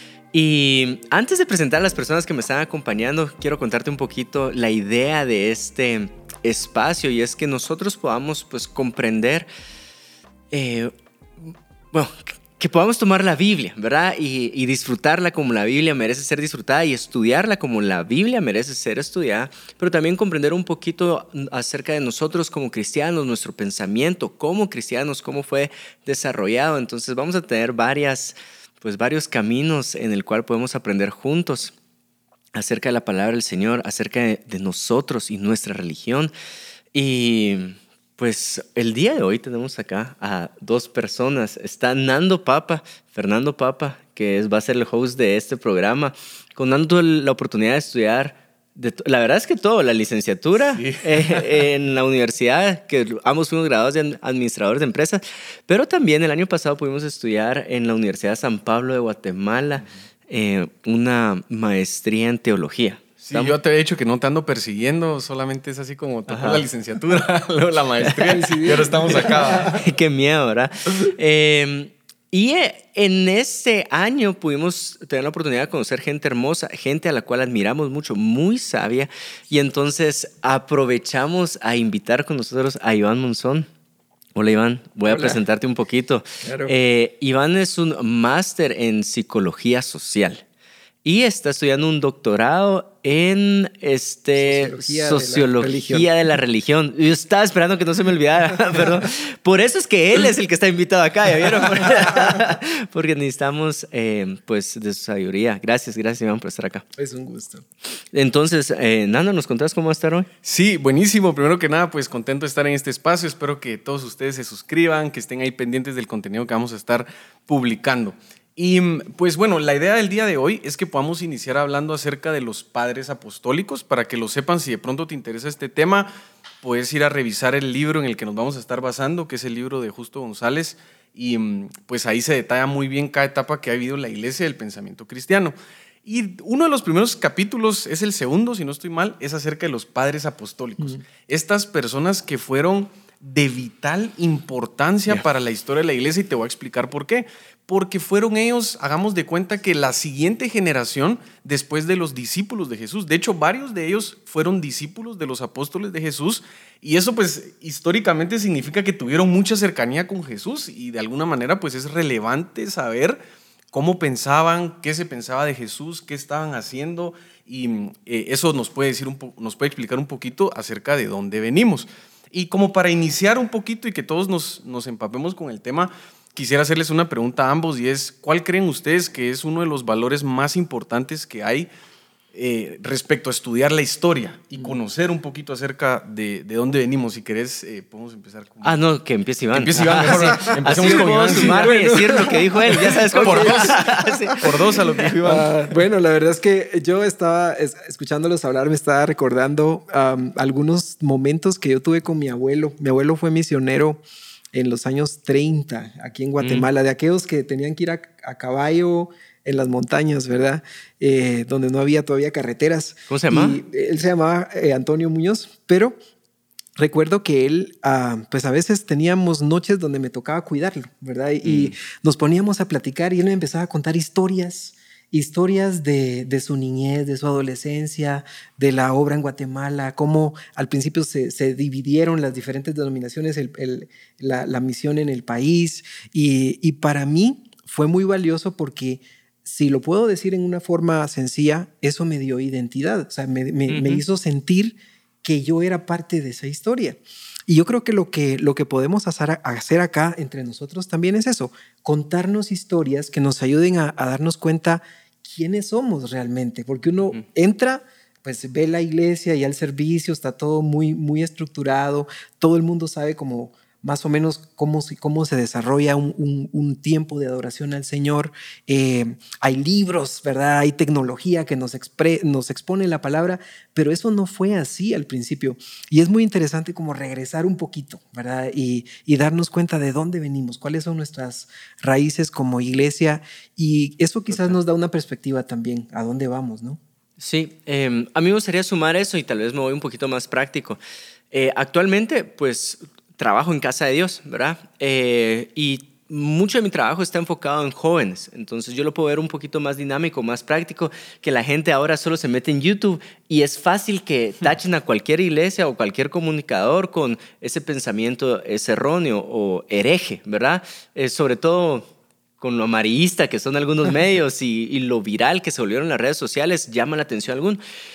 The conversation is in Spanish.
Y antes de presentar a las personas que me están acompañando, quiero contarte un poquito la idea de este espacio y es que nosotros podamos pues comprender, eh, bueno, que podamos tomar la Biblia, ¿verdad? Y, disfrutarla como la Biblia merece ser disfrutada y estudiarla como la Biblia merece ser estudiada, pero también comprender un poquito acerca de nosotros como cristianos, nuestro pensamiento como cristianos, cómo fue desarrollado. Entonces vamos a tener varias, pues varios caminos en el cual podemos aprender juntos acerca de la palabra del Señor, acerca de nosotros y nuestra religión. Y pues el día de hoy tenemos acá a dos personas. Está Nando Papa, Fernando Papa, que es, va a ser el host de este programa. Con Nando la oportunidad de estudiar, la verdad es que todo, la licenciatura eh, en la universidad, que ambos fuimos graduados de administradores de empresas, pero también el año pasado pudimos estudiar en la Universidad de San Pablo de Guatemala eh, una maestría en teología. Sí, yo te había dicho que no te ando persiguiendo, solamente es así como tocó la licenciatura, luego la maestría, y ahora estamos acá. Qué miedo, ¿verdad? Em, y eh, en este año pudimos tener la oportunidad de conocer gente hermosa, gente a la cual admiramos mucho, muy sabia, y entonces aprovechamos a invitar con nosotros a Iván Monzón. Hola Iván, voy a presentarte un poquito. Eh, Iván es un máster en psicología social y está estudiando un doctorado en este, sociología, de, la religión. Yo estaba esperando que no se me olvidara, perdón. Por eso es que él es el que está invitado acá, ¿ya vieron? Porque necesitamos, eh, pues, de su sabiduría. Gracias, gracias, Iván, por estar acá. Es un gusto. Entonces, eh, Nando, ¿nos contás cómo va a estar hoy? Sí, buenísimo. Primero que nada, pues, contento de estar en este espacio. Espero que todos ustedes se suscriban, que estén ahí pendientes del contenido que vamos a estar publicando. Y pues bueno, la idea del día de hoy es que podamos iniciar hablando acerca de los padres apostólicos. Para que lo sepan, si de pronto te interesa este tema, puedes ir a revisar el libro en el que nos vamos a estar basando, que es el libro de Justo González. Y pues ahí se detalla muy bien cada etapa que ha habido en la iglesia del pensamiento cristiano. Y uno de los primeros capítulos, es el segundo, si no estoy mal, es acerca de los padres apostólicos. Estas personas que fueron de vital importancia para la historia de la iglesia y te voy a explicar por qué porque fueron ellos, hagamos de cuenta que la siguiente generación después de los discípulos de Jesús. De hecho, varios de ellos fueron discípulos de los apóstoles de Jesús y eso pues históricamente significa que tuvieron mucha cercanía con Jesús y de alguna manera pues es relevante saber cómo pensaban, qué se pensaba de Jesús, qué estaban haciendo y eh, eso nos puede decir un nos puede explicar un poquito acerca de dónde venimos. Y como para iniciar un poquito y que todos nos, nos empapemos con el tema, quisiera hacerles una pregunta a ambos y es, ¿cuál creen ustedes que es uno de los valores más importantes que hay eh, respecto a estudiar la historia y conocer un poquito acerca de, de dónde venimos? Si querés, eh, podemos empezar con... Ah, no, que empiece Iván. Que empiece Iván, mejor. Empecemos con Iván. Sumar y decir lo que dijo él, ya sabes cómo. Por dos, por dos a lo que dijo Iván. Ah, bueno, la verdad es que yo estaba escuchándolos hablar, me estaba recordando algunos momentos que yo tuve con mi abuelo. Mi abuelo fue misionero en los años 30 aquí en Guatemala, de aquellos que tenían que ir a, caballo en las montañas, ¿verdad? Eh, donde no había todavía carreteras. ¿Cómo se llama? él se llamaba eh, Antonio Muñoz, pero recuerdo que él, ah, pues a veces teníamos noches donde me tocaba cuidarlo, ¿verdad? Y, mm. nos poníamos a platicar y él me empezaba a contar historias historias de, su niñez, de su adolescencia, de la obra en Guatemala, cómo al principio se, dividieron las diferentes denominaciones, la, misión en el país. Y, para mí fue muy valioso porque, si lo puedo decir en una forma sencilla, eso me dio identidad, o sea, me, me hizo sentir que yo era parte de esa historia. Y yo creo que lo que, lo que podemos hacer, hacer acá entre nosotros también es eso, contarnos historias que nos ayuden a, darnos cuenta quiénes somos realmente, porque uno entra pues ve la iglesia y el servicio, está todo muy, muy estructurado, todo el mundo sabe cómo más o menos cómo, cómo se desarrolla un, tiempo de adoración al Señor. Eh, hay libros, ¿verdad? Hay tecnología que nos, nos expone la palabra, pero eso no fue así al principio. Y es muy interesante como regresar un poquito, ¿verdad? Y, darnos cuenta de dónde venimos, cuáles son nuestras raíces como iglesia. Y eso quizás nos da una perspectiva también a dónde vamos, ¿no? Sí, em, a mí me gustaría sumar eso y tal vez me voy un poquito más práctico. Eh, actualmente, pues trabajo en Casa de Dios, ¿verdad? Eh, y mucho de mi trabajo está enfocado en jóvenes, entonces yo lo puedo ver un poquito más dinámico, más práctico, que la gente ahora solo se mete en YouTube y es fácil que tachen a cualquier iglesia o cualquier comunicador con ese pensamiento es erróneo o hereje, ¿verdad? Eh, sobre todo con lo amarillista que son algunos medios y, y, lo viral que se volvieron las redes sociales, llama la atención a algún.